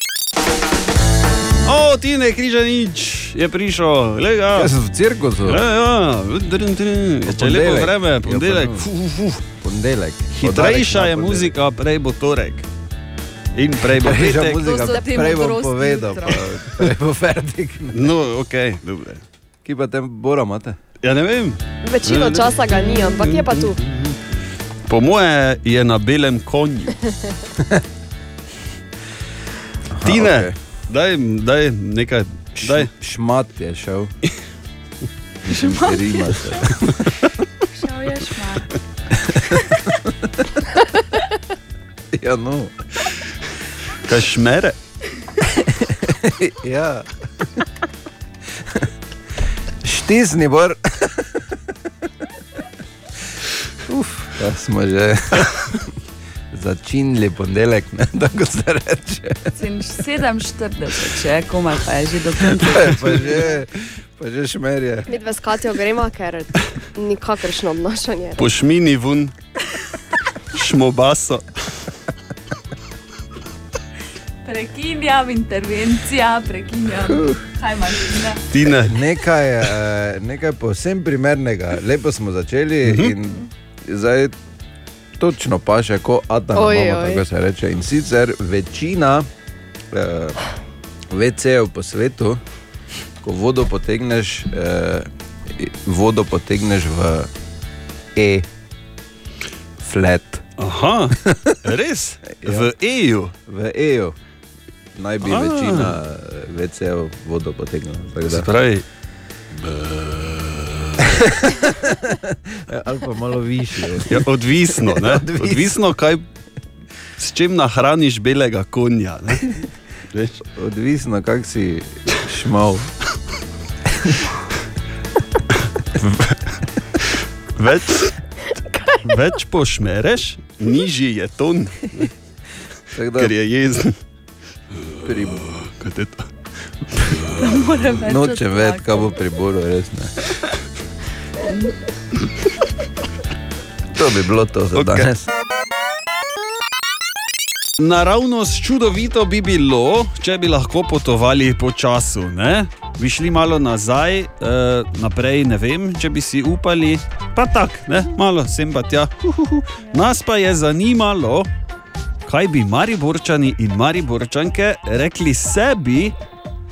O, ti ne križa nič, je prišel, le ga. Jaz sem v cirkusu, Ja, ja, drn, drn. Če je lepo ponedeljek. vreme, Ja, ponedeljek, ponovno. fu, fu, fu. ponedeljek. hitrejša Podarek je na ponedeljek. muzika, prej bo torek. In prej bo Hitrejša petek. muzika, To so te prej bom modrosti povedal, jutra. pa prej bo fertik. No, ok, dobro. Ki pa te bora, imate? Ja, ne vem. Večino časa ga ni, ampak je pa tu. Po moje je na belem konju. Tine, okej. okay. daj, daj nekaj. Daj. Šmat je šel. Šmat je šel. Šel je šmat. Ja, no. Kaj šmere? Ja. Štisni bor. Uf, ja smo že začinili ponedeljek, ne, tako se reče. 47, če je komaj, pa je že do konca. To je Pa že, pa že šmerje. Mi dve s Katijo gremo, ker nikakršno obnašanje. Pošmini vun, šmobaso. Prekinjam intervencija, prekinjam. Kaj imaš, ne? Tine, Nekaj, eh, nekaj povsem primernega. Lepo smo začeli in zdaj točno paše, ko Adam, Oj, mama, oj. tako se reče. In sicer večina eh, VC-jev po svetu, ko vodo potegneš, eh, vodo potegneš v E, flat, aha, res, v EU. v E-ju. Naj bi Ah. večina VC-jev vodo potegnila. tako da. Spravi, Eh, Ali pa malo višje. ja, odvisno, ne? Odvisno. odvisno, kaj, s čim nahraniš belega konja. ne? Veš? Odvisno, kak si šmal. Več, več pošmereš, nižji je ton, Tako da ker je jezen. pri, Kaj te to- Moram več nočem od vedeti, kaj tako. bo pri boru, res ne. To bi bilo to za Okej. okay. danes. Naravnost čudovito bi bilo, če bi lahko potovali po času. Ne? Bi šli malo nazaj, eh, naprej, ne vem, če bi si upali, pa tako, malo sem pa tja. Uhuhu. Nas pa je zanimalo, kaj bi mariborčani in mariborčanke rekli sebi,